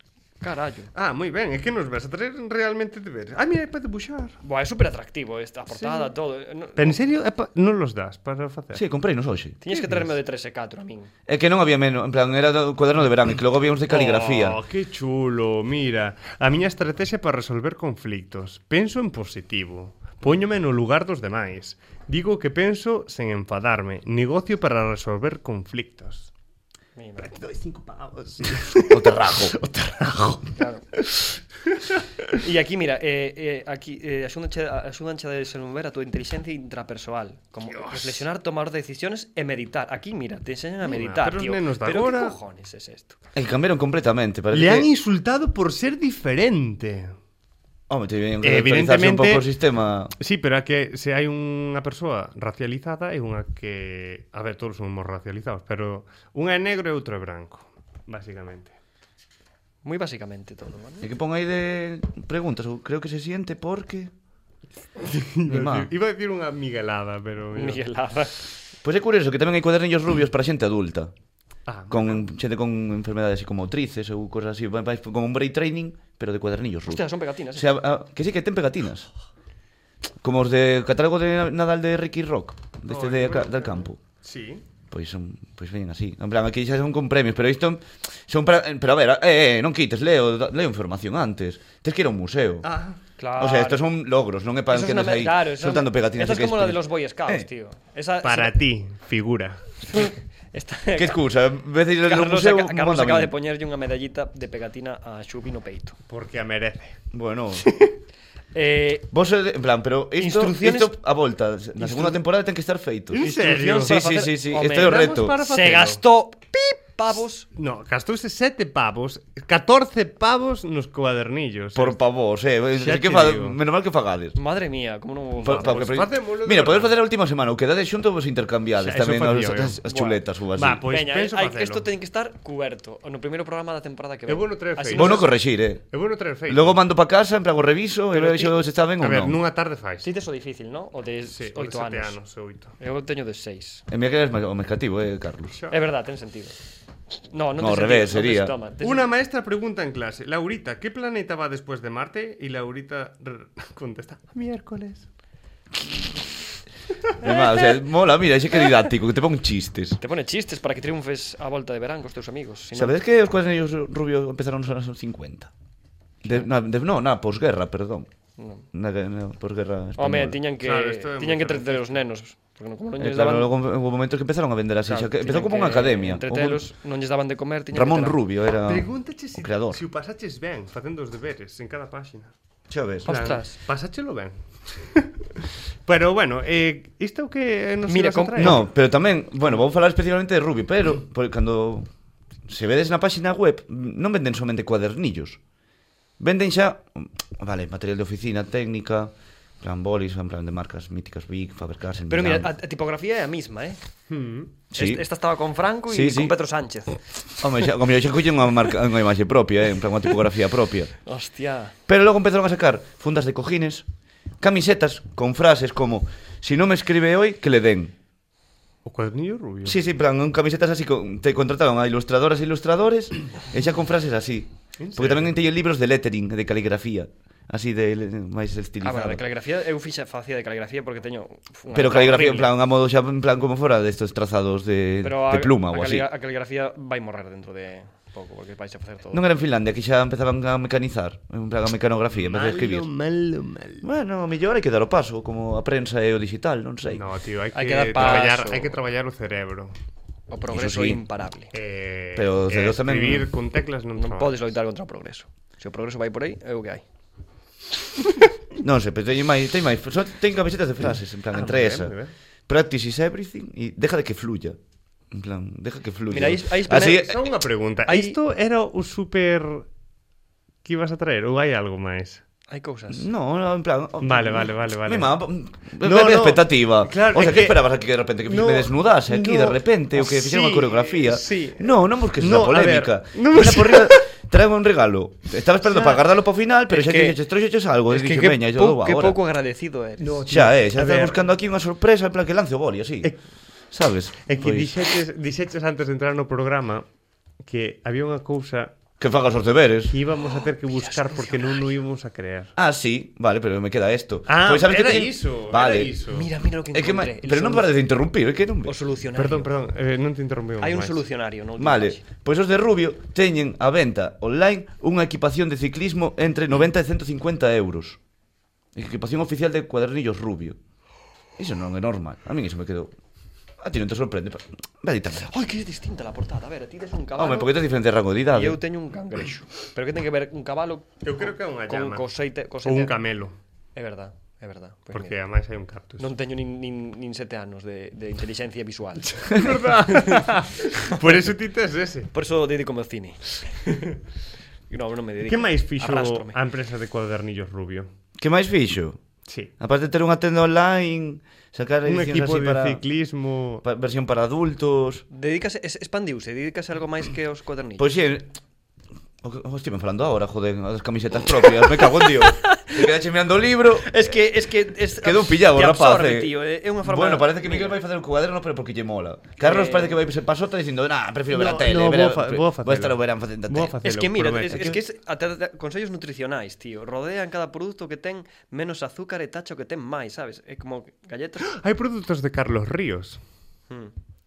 Carallo. Ah, moi ben, é que nos vas a traer realmente deberes. Ah, mira, é para debuxar. Boa, é super atractivo esta portada, sí. todo. eh, No, Pero en serio, é pa... non los das para facer? Sí, comprei nos hoxe. tiñes que traerme o de 3 e 4 a min. É que non había menos, en plan, era do cuaderno de verán, e que logo había uns de caligrafía. Oh, que chulo, mira. A miña estrategia para resolver conflictos. Penso en positivo. Póñome no lugar dos demais. Digo que penso sen enfadarme. Negocio para resolver conflictos. Mira, O terrajo. claro. e aquí, mira, eh, eh, aquí eh, axúndanche, axúndanche a desenvolver a túa inteligencia intrapersoal. Como Dios. reflexionar, tomar decisiones e meditar. Aquí, mira, te enseñan a Mira, meditar, pero os tío. nenos de pero agora- que cojones es esto? e que cambiaron completamente. Parece Le han que... insultado por ser diferente. Home, te veñen Eh, que actualizarse un evidentemente- pouco o sistema. Sí, pero é que se hai unha persoa racializada e unha que... A ver, todos somos racializados, pero unha é negro e outro é branco, basicamente. Muy básicamente todo, ¿vale? E que pon aí de preguntas, ou creo que se siente porque... Ni má. Iba a decir unha miguelada, pero... Miguel Lara. Pois é curioso que tamén hai cuadernillos rubios para xente adulta. Ah, Con xente con enfermedades psicomotrices ou cosas así, vai- vai como un brain training, pero de cuadernillos rubios. Hostia, son pegatinas. O eh. sea, a- que sí que ten pegatinas. Como os de catálogo de Nadal de Ricky Rock, deste de, ca- del campo. sí. Pois son, pois veñen así. En plan, aquí xa son con premios, pero isto son para, pero a ver, eh, eh, non quites, leo, da- leo información antes. Tes que ir a un museo. Ah, Claro. O sea, estos son logros, non é para Eso es que una me- nos aí claro, eso es una- soltando pegatinas. Esto es e que como la de espe- los Boy Scouts, tío. Esa, Para esa- ti, figura. Esta, Que excusa, veces ir ao Carlos, museo, aca- Carlos manda acaba a de min. poñerlle unha medallita de pegatina a Xubi no peito. Porque a merece. Bueno, Eh, vos sede- en plan, pero isto, Instrucciones- isto a volta, na segunda temporada ten que estar feito. ¿En serio? instruccións Sí, para sí, facer- sí, sí, Home, este é o damos reto. para Se facelo. gastou pip pavos. No, gastouse sete pavos, 14 pavos nos cuadernillos. Por pavos. pavos, eh, Xa que te fa, digo. menos mal que fagades. Madre mía, como non vou Pa, pa, Pois que- facémolo de Mira, podes verdade. facer a última semana, o quedades xunto vos intercambiades Xa, eso tamén as, facía eu. eh. as, as chuletas ou así. Va, pois Veña, penso hai- facelo. isto ten que estar cuberto no primeiro programa da temporada É que ven. bueno traer Así feitos. Vou nos- non correxir, eh. É bueno traer feito. Logo mando pa casa, en plan, o reviso, e Pero vexo se está ben A ou ver, non. nunha tarde fai. Sí, teso difícil, ¿no? O de 8 oito anos. anos. anos oito. Eu teño de 6. E mira que eres máis o máis cativo, eh, Carlos. Xa. É verdade, ten sentido. No, no No, te ao revés, sentido, sería. No te sentoma, te Una maestra pregunta en clase, Laurita, ¿qué planeta va después de Marte? Y Laurita r- contesta, miércoles. Además, o sea, mola, mira, ese que didáctico, que te pon chistes. sen- Te pone chistes para que triunfes a volta de verán cos teus amigos. Si non- Sabes que os cuadernillos rubios empezaron nos anos 50? De, na, de, no, na posguerra, perdón. Non. Na, na posguerra española. Home, tiñan que Claro, isto é tiñan que moi entreter os nenos, porque non como non lles Eh, claro, daban. logo hubo momentos que empezaron a vender así, claro, xa que empezou tiñan como unha que academia. Entretelos, non lles daban de comer, tiñan Ramón que ter- Rubio era Pregúntache se, o creador. se o pasaches ben facendo os deberes en cada páxina. Xa ves. Ostras. Pasáchelo ben. Pero bueno, eh, isto é o que nos Mira, ibas a com- traer? No, pero tamén, bueno, vou falar especialmente de Ruby, pero por, cando se vedes na páxina web, non venden somente cuadernillos. Venden xa, vale, material de oficina, técnica, en plan bolis, en plan de marcas míticas, Big, Faber-Castell, Pero mira, Milán. a, a tipografía é a misma, eh? Hmm. Sí. Est- Esta estaba con Franco e Sí, sí. con Pedro Sánchez. Home, xa, como xa colle unha marca, unha imaxe propia, eh, en plan unha tipografía propia. Hostia. Ah, Pero logo empezaron a sacar fundas de cojines, camisetas con frases como Si non me escribe hoy, que le den. O cuadernillo rubio. Sí, sí, en plan, un camisetas así con, te contrataron a ilustradoras e ilustradores e xa con frases así. En Porque serio? tamén teñen libros de lettering, de caligrafía, así de le- máis Ah, bueno, estilizado. de caligrafía, eu fixa facía de caligrafía porque teño uf, unha Pero letra caligrafía en horrible. plan a modo xa en plan como fora destes trazados de, Pero a, de pluma a ou así. caligra- A caligrafía vai morrer dentro de pouco porque vais a facer todo. Non era en Finlandia que xa empezaban a mecanizar, en plan a mecanografía, en vez de escribir. malo, malo. Bueno, a mellor hai que dar o paso, como a prensa e o digital, non sei. No, tío, hai que, Hai que dar traballar, paso. hai que traballar o cerebro. O progreso Iso é sí. imparable. Eh, Pero os eh, dedos tamén- escribir con teclas non, Non traballas. podes loitar contra o progreso. Se o progreso vai por aí, é o que hai. Non sei, pero teñen máis, teñen máis, só teñen camisetas de frases, en plan, Ah, entre moi ben, esa. moi ben. Practice is everything e deja de que fluya. En plan, deja que fluya. Mira, aí- aí Así, experimenta- Só unha pregunta. Hai- Isto era o super que ibas a traer ou hai algo máis? Hai cousas. No, no, en plan... oh, Vale, vale, vale, vale. Mima, no, no, expectativa. claro, o é sea, que, que- esperabas aquí que de repente que No, me desnudase aquí de no, repente o que fixera sí, unha coreografía. sí. No, non busques No, no, a polémica. ver, no Esa sé. porrida, Traeme un regalo. Estaba Xa. esperando para guardarlo para o final, pero Es xa que- que dixeches algo, e dixen, que veña, pou- yo dou que agora. pouco agradecido eres. No, Xa, eh, xa A ver. estás buscando aquí unha sorpresa, en plan que lance o boli, así. É- Sabes? É que Pois, dixeches, dixeches antes de entrar no programa que había unha cousa que fagas os deberes. que íbamos a Oh, ter que buscar porque non o íbamos a creer. Ah, sí, vale, pero me queda esto. Ah, Pois, era que teñen- iso, Vale. era iso. Mira, mira o que É que ma- encontré. El Pero non solu- pares de interrumpir, é que non... O ve- solucionario. Perdón, perdón, eh, non te interrumpimos Hai máis. un solucionario, non? Vale, pois os de Rubio teñen a venta online unha equipación de ciclismo entre 90 e 150 euros. Equipación oficial de cuadernillos Rubio. Iso non é normal. A min iso me quedou... A ti non te sorprende. pero- Ve a ditarme. Ai, que é distinta la portada. A ver, ti tes un cabalo. Home, porque tes diferente rango de idade. E eu teño un cangrexo. Pero que ten que ver un cabalo Eu creo que é unha llama. con coseite, coseite. Ou un camelo, É verdad, é verdad. Pois porque mira, ademais hai un cactus. non teño nin, nin, nin sete anos de, de inteligencia visual. Por eso ti tes ese. Por eso dedico ao cine. no, non me dedico. Que máis fixo Arrástrome. a empresa de cuadernillos rubio? Que máis fixo? Sí. Aparte de ter unha tenda online, sacar Un edicións equipo así de para... ciclismo... pa- versión para adultos... Dedicas, es, expandiuse, dedicas algo máis que os cuadernillos. Pois si, o que o estive falando agora, joder, as camisetas propias, me cago en Dios. Te quedache mirando o libro. Es que es que es Quedou te pillado, rapaz. absorbe, eh. tío, é é unha forma Eh, Bueno, parece que Mira, Miguel vai facer o cuaderno, pero porque lle mola. Carlos parece que vai ser pasota dicindo, "Nah, prefiro No, ver a tele, no, vou ver a- fa- pre- vou facelo. vou estar o verán facendo a Vou tele." facelo. Es que mira, es, prometo. es que es ata- ata- consellos nutricionais, tío. Rodean cada produto que ten menos azúcar e tacho que ten máis, sabes? É como galletas. Hai produtos de Carlos Ríos.